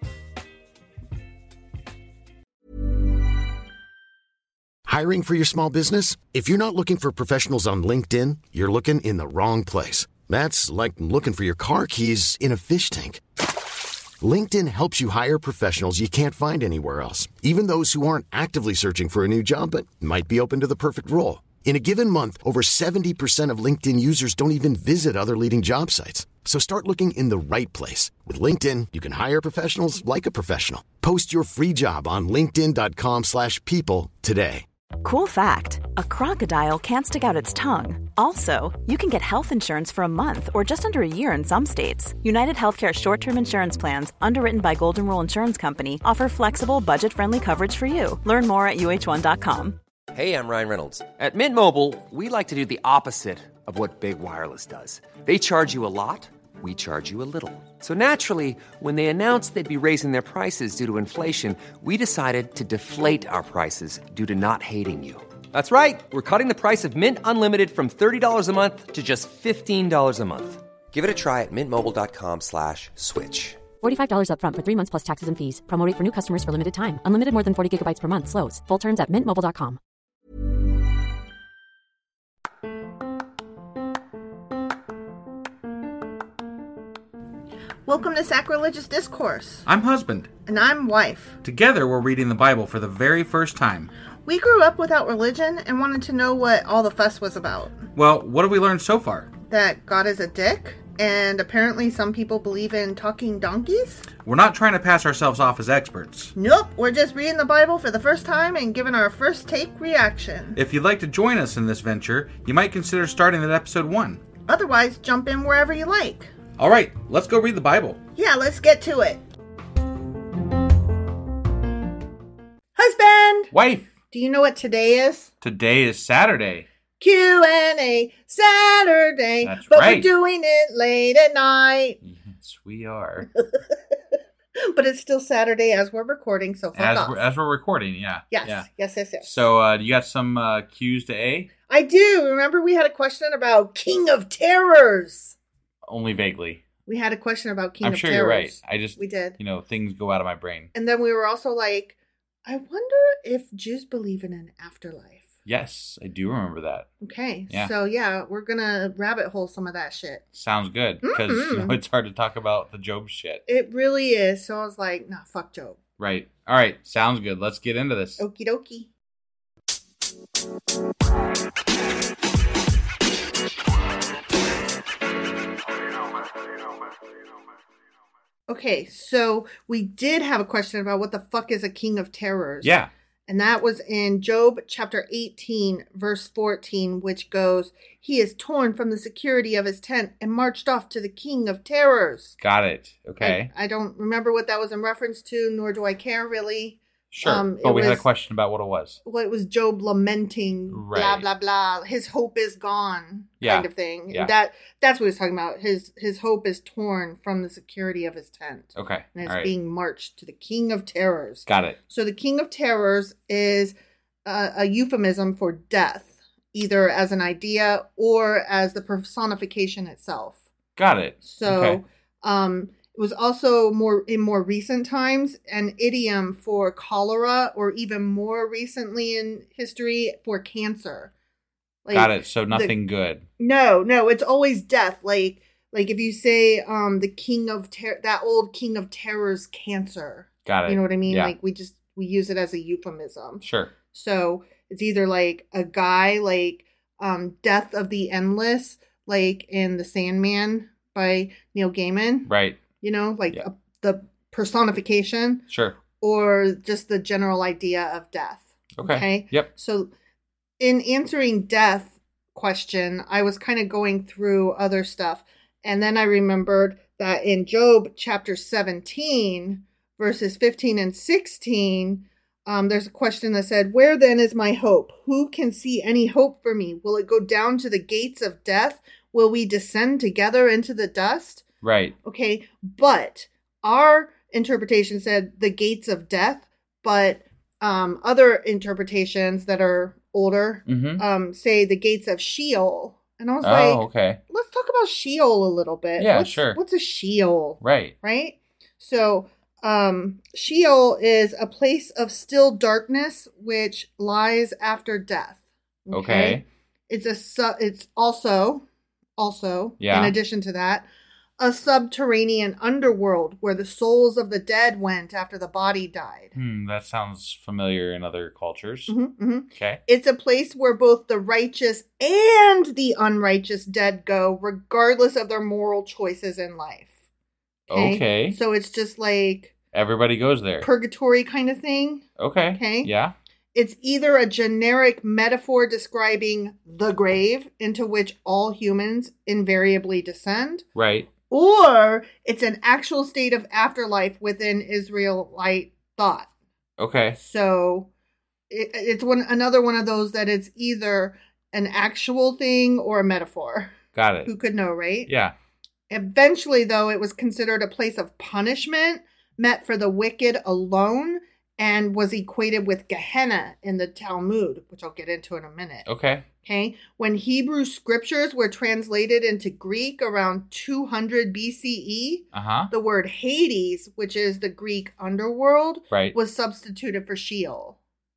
Hiring for your small business? If you're not looking for professionals on LinkedIn, you're looking in the wrong place. That's like looking for your car keys in a fish tank. LinkedIn helps you hire professionals you can't find anywhere else, even those who aren't actively searching for a new job but might be open to the perfect role. In a given month, over 70% of LinkedIn users don't even visit other leading job sites. So start looking in the right place. With LinkedIn, you can hire professionals like a professional. Post your free job on linkedin.com/people slash people today. Cool fact a crocodile can't stick out its tongue. Also, you can get health insurance for a month or just under a year in some states. United Healthcare short term insurance plans, underwritten by Golden Rule Insurance Company, offer flexible, budget friendly coverage for you. Learn more at uh1.com. Hey, I'm Ryan Reynolds. At Mint Mobile, we like to do the opposite of what Big Wireless does. They charge you a lot, we charge you a little. So naturally, when they announced they'd be raising their prices due to inflation, we decided to deflate our prices due to not hating you. That's right. We're cutting the price of Mint Unlimited from $30 a month to just $15 a month. Give it a try at mintmobile.com slash switch. $45 upfront for three months plus taxes and fees. Promo rate for new customers for limited time. Unlimited more than 40 gigabytes per month. Slows. Full terms at mintmobile.com. Welcome to Sacrilegious Discourse, I'm husband. and I'm Wife. Together we're reading the Bible for the very first time. We grew up without religion and wanted to know what all the fuss was about. Well, what have we learned so far? That God is a dick, and apparently some people believe in talking donkeys? We're not trying to pass ourselves off as experts. Nope, we're just reading the Bible for the first time and giving our first take reaction. If you'd like to join us in this venture, you might consider starting at episode 1. Otherwise, jump in wherever you like. All right, let's go read the Bible. Yeah, let's get to it. Husband, Wife, do you know what today is? today is Saturday. Q and A Saturday, That's but right. we're doing it late at night. Yes, we are. But it's still Saturday as we're recording, so fuck as off. we're, as we're recording, yeah. yes, Yeah. yes, yes, yes. So, uh, you got some uh, cues to A? I do remember we had a question about King of Terrors. Only vaguely. We had a question about King I'm of sure Terrors. you're right. I just, we did. you know, things go out of my brain. And then we were also like, I wonder if Jews believe in an afterlife. Yes, I do remember that. Okay. Yeah. So yeah, we're gonna rabbit hole some of that shit. Sounds good because you Mhm. know, it's hard to talk about the Job shit. It really is. So I was like, nah, fuck Job. Right. All right. Sounds good. Let's get into this. Okie dokie. Okay, so we did have a question about what the fuck is a king of terrors. Yeah. And that was in Job chapter 18, verse 14, which goes, He is torn from the security of his tent and marched off to the king of terrors. Got it. Okay. I, I don't remember what that was in reference to, nor do I care really. sure. um, but it we had a was- question about what it was. Well, it was Job lamenting, blah Right. blah blah. His hope is gone, Yeah. kind of thing. Yeah. That that's what he's talking about. His his hope is torn from the security of his tent, Okay. and it's Oh, All right. being marched to the king of terrors. Got it. So the king of terrors is a, a euphemism for death, either as an idea or as the personification itself. Got it. So Okay. um, it was also more in more recent times an idiom for cholera, or even more recently in history for cancer. Got it. So the- nothing good. No, no, it's always death. Like Like if you say um the king of ter- that old king of terror's cancer. Got it. You know what I mean? Yeah. Like we just we use it as a euphemism. Sure. So it's either like a guy like um Death of the Endless, like in The Sandman by Neil Gaiman. Right. You know, like Yeah. a, the personification Sure. or just the general idea of death. Okay. Okay. Yep. So, in answering death question, I was kind of going through other stuff, and then I remembered that in Job chapter seventeen, verses fifteen and sixteen. Um, there's a question that said, Where then is my hope? Who can see any hope for me? Will it go down to the gates of death? Will we descend together into the dust? Right. Okay, but our interpretation said the gates of death, but um, other interpretations that are older Mhm. um, say the gates of Sheol. And I was Oh, like, okay. let's talk about Sheol a little bit. Yeah, what's, sure. What's a Sheol? Right. right? So, um, Sheol is a place of still darkness which lies after death. Okay. It's a su- it's also also Yeah. in addition to that a subterranean underworld where the souls of the dead went after the body died. Hmm, that sounds familiar in other cultures. Mhm, mhm. Okay. It's a place where both the righteous and the unrighteous dead go, regardless of their moral choices in life. Okay. So it's just like Everybody goes there. purgatory kind of thing. okay. Okay. Yeah. It's either a generic metaphor describing the grave into which all humans invariably descend, Right. or it's an actual state of afterlife within Israelite thought. Okay. So it, it's one another one of those that it's either an actual thing or a metaphor. Got Who it. could know, right? Yeah. Eventually, though, it was considered a place of punishment meant for the wicked alone and was equated with Gehenna in the Talmud, which I'll get into in a minute. Okay. Okay. When Hebrew scriptures were translated into Greek around 200 BCE, Uh huh. the word Hades, which is the Greek underworld, Right. was substituted for Sheol.